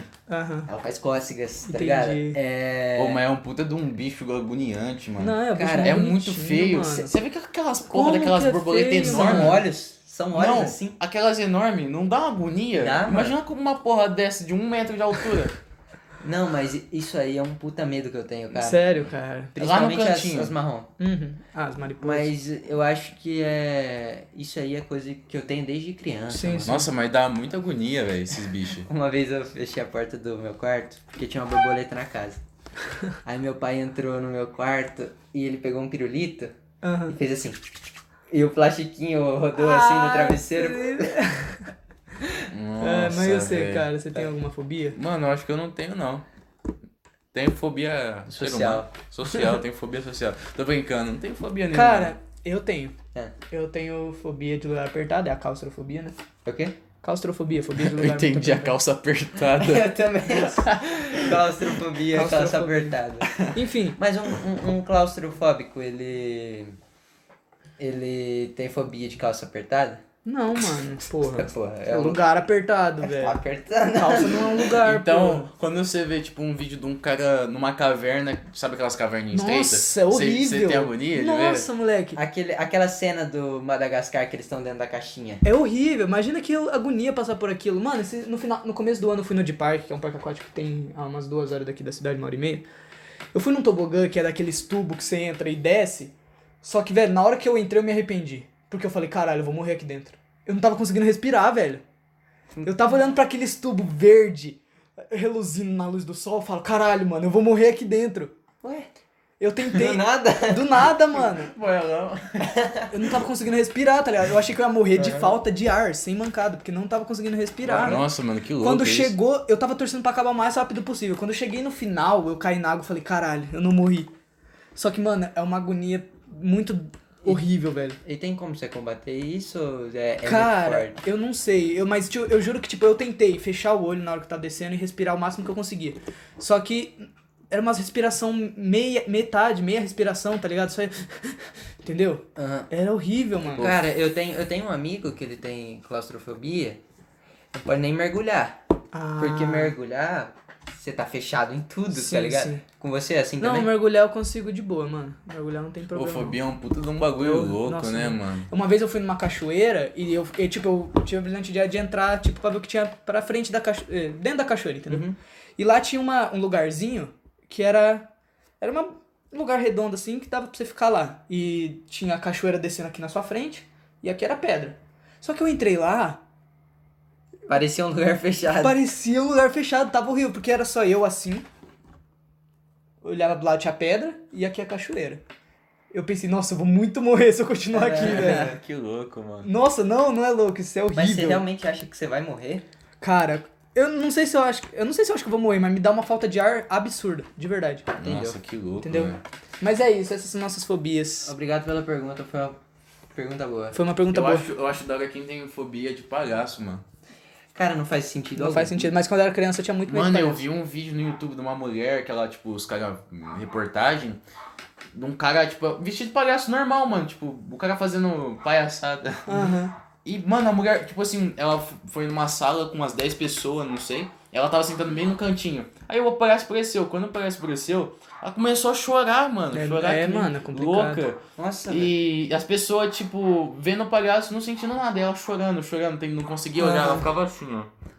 Aham. Ela faz cócegas, tá Entendi. ligado? É. Pô, mas é um puta de um bicho agoniante, mano. Não, é, o bicho Cara, é bonitinho, muito feio. mano. Você vê que aquelas Como porra daquelas que é borboletas feio, enormes. tipo, São olhos. São olhos um- não, assim. aquelas enormes, não dá uma agonia? Dá, Imagina como uma porra dessa de um metro de altura. Não, mas isso aí é um puta medo que eu tenho, cara. Sério, cara. Principalmente Lá no as, cantinho. as marrom. Uhum. Ah, as mariposas. Mas eu acho que é. Isso aí é coisa que eu tenho desde criança. Sim, sim. Nossa, mas dá muita agonia, velho, esses bichos. Uma vez eu fechei a porta do meu quarto porque tinha uma borboleta na casa. Aí meu pai entrou no meu quarto e ele pegou um pirulito Aham. e fez assim. E o plastiquinho rodou assim no travesseiro. Ah, Nossa, mas eu sei, velho. cara. Você tem alguma fobia? Mano, eu acho que eu não tenho, não. Tenho fobia ser Social. humano. Social, tenho fobia social. Tô brincando, não tenho fobia nenhuma. Cara, eu tenho. É. Eu tenho fobia de lugar apertado, é a claustrofobia, né? É O quê? Claustrofobia, fobia de eu lugar entendi a muito calça apertada. Eu também. Claustrofobia, calça Claustrofobia. apertada. apertado. Enfim, Mas um, um, um claustrofóbico, ele. Ele tem fobia de calça apertada? não, mano. Porra. Porra, É é um o lugar apertado, Tá velho. apertando. Calça não é um lugar, Então, pô. quando você vê, tipo, um vídeo de um cara numa caverna, sabe aquelas caverninhas estreitas? Nossa, é horrível. Você tem agonia de ver? Nossa, moleque. Aquele, aquela cena do Madagascar que eles estão dentro da caixinha. É horrível, imagina que eu- agonia passar por aquilo. Mano, esse- no, final, no começo do ano eu fui no de parque, que é um parque aquático que tem a umas duas horas daqui da cidade, uma hora e meia. Eu fui num tobogã que é daqueles tubos que você entra e desce. Só que, velho, na hora que eu entrei eu me arrependi. Porque eu falei, caralho, eu vou morrer aqui dentro. Eu não tava conseguindo respirar, velho. Eu tava olhando pra aqueles tubos verde, reluzindo na luz do sol, eu falo, caralho, mano, eu vou morrer aqui dentro. Ué? Eu tentei. né? Do nada? do nada, mano. Boelão. Eu não tava conseguindo respirar, tá ligado? Eu achei que eu ia morrer de falta de ar, sem mancado, porque não tava conseguindo respirar. Nossa, mano, que louco. Quando é isso. chegou, eu tava torcendo pra acabar o mais rápido possível. Quando eu cheguei no final, eu caí na água e falei, caralho, eu não morri. Só que, mano, é uma agonia muito horrível, velho. E tem como você combater isso? ou É, é muito Cara, forte? eu não sei, eu, mas tio, eu juro que, tipo, eu tentei fechar o olho na hora que tá descendo e respirar o máximo que eu conseguia. Só que era uma respiração meia, metade, meia respiração, tá ligado? Só... Entendeu? Aham. Era horrível, mano. Uhum. Cara, eu tenho, eu tenho um amigo que ele tem claustrofobia. Não pode nem mergulhar. Ah. Porque né? mergulhar, você tá fechado em tudo, Sim, tá ligado? sim. Com você é assim Não, também? mergulhar eu consigo de boa, mano. Mergulhar não tem Pô, problema. fobia é um puta de um bagulho louco, Nossa, né, mano. mano? Uma vez eu fui numa cachoeira e eu, e, tipo, eu tive a brilhante ideia de entrar, tipo, pra ver o que tinha pra frente da cachoeira. Dentro da cachoeira, entendeu? E lá tinha uma, um lugarzinho que era. Era uma- um lugar redondo assim que dava pra você ficar lá. E tinha a cachoeira descendo aqui na sua frente e aqui era pedra. Só que eu entrei lá, Parecia um lugar fechado. Parecia um lugar fechado, tava horrível, porque era só eu assim. Olhava do lado tinha pedra e aqui é a cachoeira. Eu pensei, nossa, eu vou muito morrer se eu É. continuar aqui, velho. que louco, mano. Nossa, não, não é louco, isso é Mas você horrível. realmente acha que você vai morrer? Cara, eu não sei se eu acho, eu não sei se eu acho que eu vou morrer, mas me dá uma falta de ar absurda, de verdade. Nossa, que louco, Entendeu? velho. Mas é isso, essas são nossas fobias. Obrigado pela pergunta, foi uma pergunta boa. Foi uma pergunta Eu boa. acho, eu acho da hora quem tem fobia de palhaço, mano. Cara, não faz sentido Não algum. faz sentido, mas quando eu era criança eu tinha muito medo Mano, de eu palhaço. vi um vídeo no YouTube de uma mulher que ela, tipo, os caras. reportagem. De um cara, tipo, vestido de palhaço normal, mano. Tipo, o cara fazendo palhaçada. Aham. E, mano, a mulher, tipo assim, ela f- foi numa sala com umas 10 pessoas, não sei. Ela tava sentando bem no cantinho. Aí o palhaço apareceu. Quando o palhaço apareceu, ela começou a chorar, mano. É- chorar é, que nem mano, é complicado. Louca. Nossa, velho. E as pessoas, tipo, vendo o palhaço, não sentindo nada. E ela chorando, chorando. tem- Não conseguia olhar, ela ficava assim, ó.